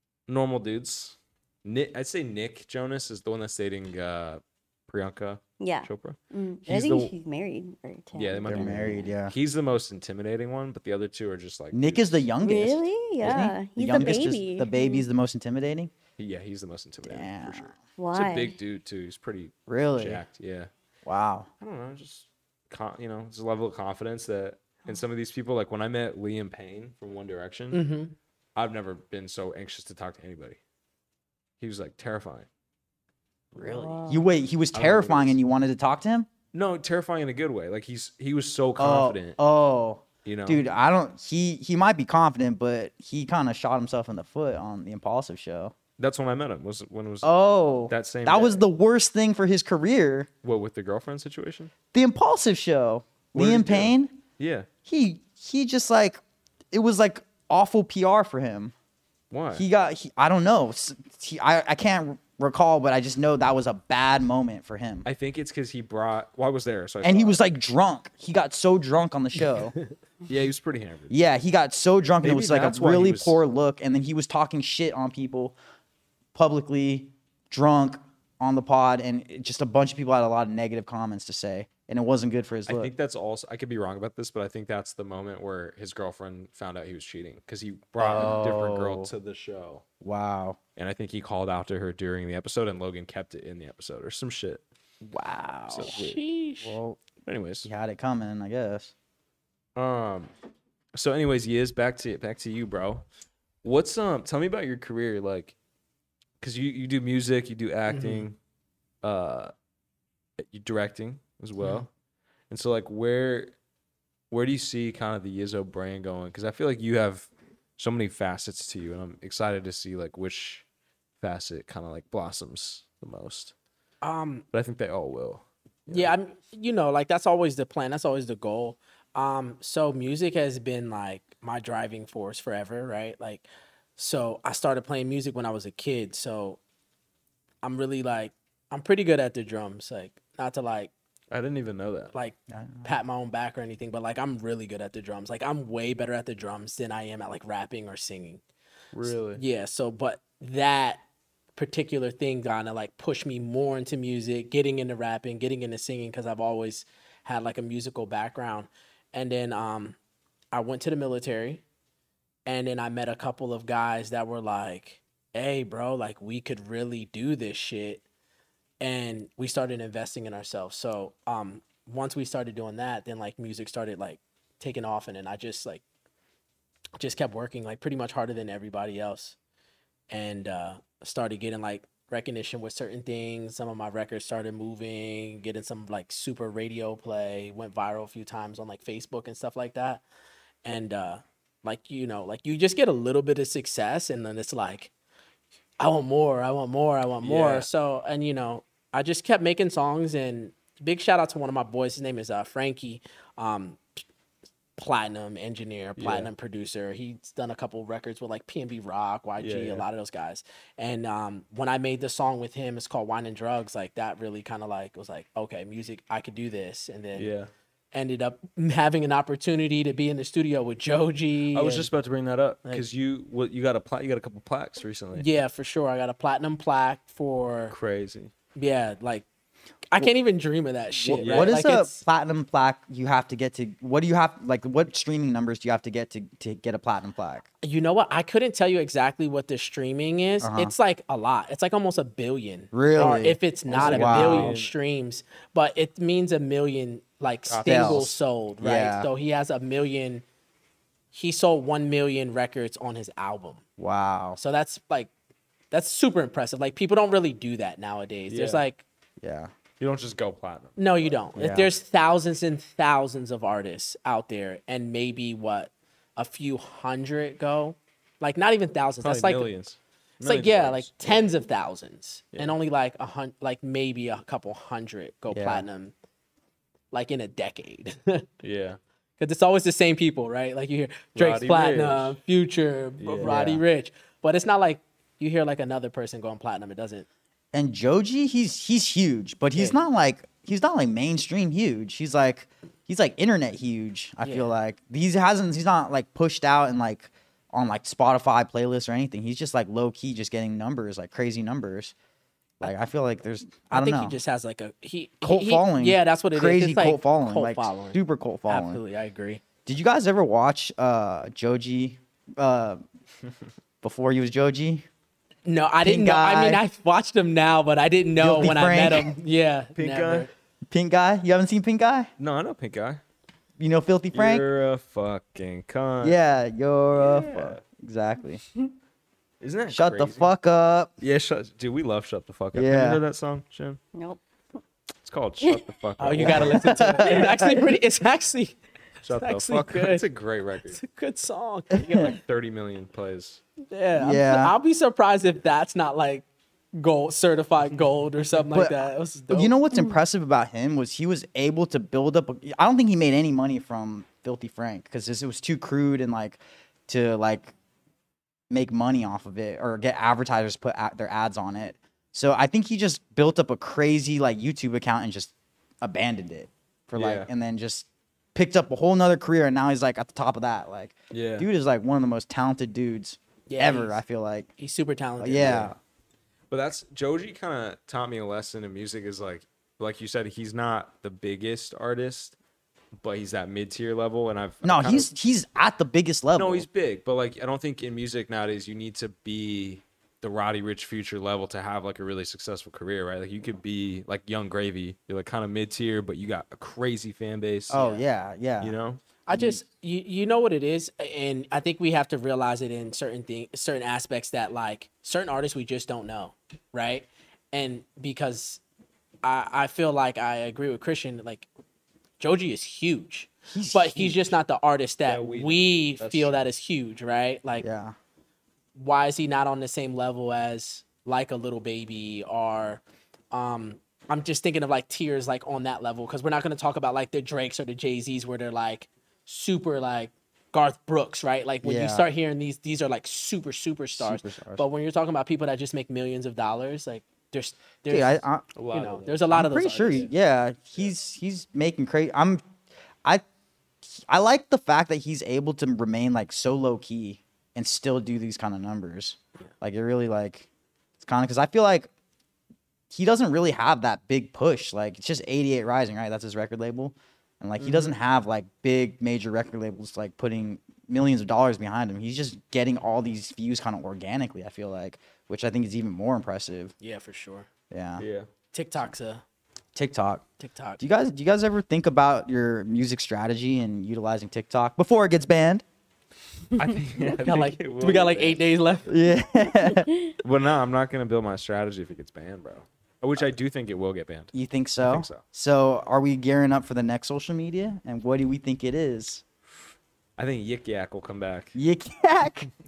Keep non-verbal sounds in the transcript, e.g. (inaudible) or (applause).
normal dudes. Nick, I'd say Nick Jonas is the one that's dating uh, Priyanka Yeah. Chopra. Mm. I He's think the- she's married. Or ten. Yeah, they might They're be married. Yeah. He's the most intimidating one, but the other two are just like Nick is the youngest. Really? isn't he? Yeah. The He's the youngest is- baby. the baby's the most intimidating. Yeah, he's the most intimidating for sure. He's Why? a big dude too. He's pretty Really? jacked. Yeah. Wow. I don't know. Just con- you know, just a level of confidence that in some of these people, like when I met Liam Payne from One Direction, Mm. Mm-hmm. I've never been so anxious to talk to anybody. He was like terrifying. Really? You wait. He was don't know what it terrifying, is. and you wanted to talk to him. No, terrifying in a good way. Like he's he was so Oh, confident. Oh, you know, dude, I don't. He he might be confident, but he kind of shot himself in the foot on the Impulsive show. That's when I met him. Was when it was Oh, That same That was day. the worst thing for his career. what with the girlfriend situation? The Impulsive show. What did he Liam do? Payne. Yeah. He he just like it was like awful PR for him. Why? He got he, I don't know. S- He, I I can't recall, but I just know that was a bad moment for him. I think it's because he brought. Well, I was there, so I and he saw was like drunk. He got so drunk on (laughs) the show. it. Yeah, he was pretty hammered. Yeah, he got so drunk and it Maybe was like that's a why he really was- poor look. And then he was talking shit on people publicly, drunk on the pod, and it- just a bunch of people had a lot of negative comments to say, and it wasn't good for his I look. think that's also. I could be wrong about this, but I think that's the moment where his girlfriend found out he was cheating because he brought a different Oh. girl to the show, Wow, and I think he called out to her during the episode, and Logan kept it in the episode or some shit. wow. So it's weird. Sheesh. Well, But anyways, he had it coming, I guess. um, so anyways, Yiz, back to back to you, bro. What's um? Tell me about your career, like, because you you do music, you do acting, uh, you directing as well, and so like where where do you see kind of the Yizzo brand going? Because I feel like you have so many facets to you, and I'm excited to see like which facet kind of like blossoms the most. Um, But I think they all will. yeah, I'm, you know, like that's always the plan. That's always the goal. Um, so music has been like my driving force forever, right? Like, so I started playing music when I was a kid. So I'm really like, I'm pretty good at the drums. Like, not to like, I didn't even know that. like pat my own back or anything, but like I'm really good at the drums. Like I'm way better at the drums than I am at like rapping or singing. Really? Yeah, so but that particular thing kinda like pushed me more into music, getting into rapping, getting into singing because I've always had like a musical background. And then um I went to the military and then I met a couple of guys that were like, Hey bro, like we could really do this shit and we started investing in ourselves. So um once we started doing that, then like music started like taking off and then I just like just kept working like pretty much harder than everybody else and uh started getting like recognition with certain things. Some of my records started moving, getting some like super radio play, went viral a few times on like Facebook and stuff like that. And uh like you know, like you just get a little bit of success and then it's like I want more, I want more, I want more. Yeah. So, and you know, I just kept making songs and big shout out to one of my boys. His name is uh, Frankie, um, platinum engineer, platinum producer. He's done a couple records with like PNB Rock, YG, Yeah, yeah. a lot of those guys. And um, when I made the song with him, it's called Wine and Drugs. Like that really kind of like was like, okay, music, I could do this. And then Yeah. ended up having an opportunity to be in the studio with Joji. I was and- just about to bring that up because you what you got a pla- you got a couple plaques recently. yeah, for sure. I got a platinum plaque for Crazy. yeah, like I can't even dream of that shit. right? What is like, a it's- platinum plaque you have to get to? What do you have like? What streaming numbers do you have to get to to get a platinum plaque? you know what? I couldn't tell you exactly what the streaming is. It's like a lot. It's like almost a billion. Or Uh-huh. Really? if it's not a like a billion billion. streams, but it means a million like Sales. singles sold, right? Yeah. So he has a million he sold 1 million records on his album. Wow. So that's like that's super impressive. Like people don't really do that nowadays. There's Yeah. like Yeah. You don't just go platinum. No, you don't. Yeah. There's thousands and thousands of artists out there, and maybe what a few hundred go, like not even thousands. Probably That's like millions. it's like Millions of yeah, like dollars. tens of thousands, and only like a hun- like maybe a couple hundred go Yeah. platinum, like in a decade. (laughs) Because yeah. it's always the same people, right? Like you hear Drake's Roddy platinum, Future, B- Yeah. Roddy Rich, but it's not like you hear like another person going platinum. It doesn't. And Joji, he's he's huge, but he's Yeah. not like he's not like mainstream huge. He's like he's like internet huge. I Yeah. feel like he hasn't he's not like pushed out and like on like Spotify playlists or anything. He's just like low key, just getting numbers like crazy numbers. Like I feel like there's I, I, don't think know he just has like a he cult he- he- following. Yeah, that's what it is. crazy It's like cult following, Cult like following. super cult following. Absolutely, I agree. Did you guys ever watch uh Joji (laughs) uh before he was Joji? No, I didn't Pink know. I mean, eye. I watched him now, but I didn't know Guilty when I met Frank. him. Yeah, Pink never. eye. Pink Guy? You haven't seen Pink Guy? No, I know pink eye. You know Filthy Frank? You're a fucking cunt. yeah, you're a Yeah. fuck. Exactly. Isn't that Shut the crazy? fuck up. Yeah, shut. Dude, we love shut the fuck up. Yeah. You know that song, Jim? Nope. (laughs) It's (laughs) called shut the fuck up. Oh, you gotta listen to it. It's actually pretty. It's actually shut the actually fuck good. up. It's a great record. it's a good song. You (laughs) got like 30 million plays. Yeah, I'm- Yeah. I'll be surprised if that's not like gold, certified gold or something But- like that. It was But dope. you know what's impressive about him was he was able to build up. I I don't think he made any money from Filthy Frank because it was too crude and like to like make money off of it or get advertisers put ad- their ads on it. So I think he just built up a crazy like YouTube account and just abandoned it for like Yeah. and then just picked up a whole nother career and now he's like at the top of that. Like Yeah. dude is like one of the most talented dudes Yeah, ever. he's- I feel like he's super talented. yeah. But that's Joji kind of taught me a lesson in music is like, like you said, he's not the biggest artist, but he's that mid tier level. And I've I've No, kinda- he's he's at the biggest level. no, he's big, but like I don't think in music nowadays you need to be the Roddy Rich Future level to have like a really successful career, right? Like you could be like Young Gravy, you're like kind of mid tier, but you got a crazy fan base. Oh yeah, yeah. you know, I Mm-hmm. just you you know what it is, and I think we have to realize it in certain thing, certain aspects that like certain artists we just don't know, right? And because I I feel like I agree with Christian, like Joji is huge, but he's just not the artist that That we we, know. feel that is huge, right? Like Yeah. why is he not on the same level as like a little baby or um I'm just thinking of like tiers like on that level because we're not gonna talk about like the Drakes or the Jay Z's where they're like super like Garth Brooks, right? Like when Yeah. you start hearing these, these are like super superstars. Superstars. But when you're talking about people that just make millions of dollars, like there's there's Dude, I, I, a lot you of know them. there's a I'm lot of those pretty sure. artists. he- Yeah, he's he's making crazy. I'm, I, I like the fact that he's able to remain like so low key and still do these kind of numbers. Like it really like, it's kind of because I feel like he doesn't really have that big push. Like it's just 88 Rising, right? That's his record label, and Mm-hmm. like he doesn't have like big major record labels like putting millions of dollars behind him. He's just getting all these views kind of organically. I feel like, which I think is even more impressive. yeah for sure. Yeah. (laughs) yeah. TikTok's a TikTok. TikTok. Do you guys do you guys ever think about your music strategy and utilizing TikTok before it gets banned? I (laughs) think, I we got think (laughs) like it will we got be like bad. eight days left. Yeah. Well, no, I'm not gonna build my strategy if it gets banned, bro. Which I do think it will get banned. You think so? think so. are we gearing up for the next social media? And what do we think it is? I think Yik Yak will come back. Yik yak.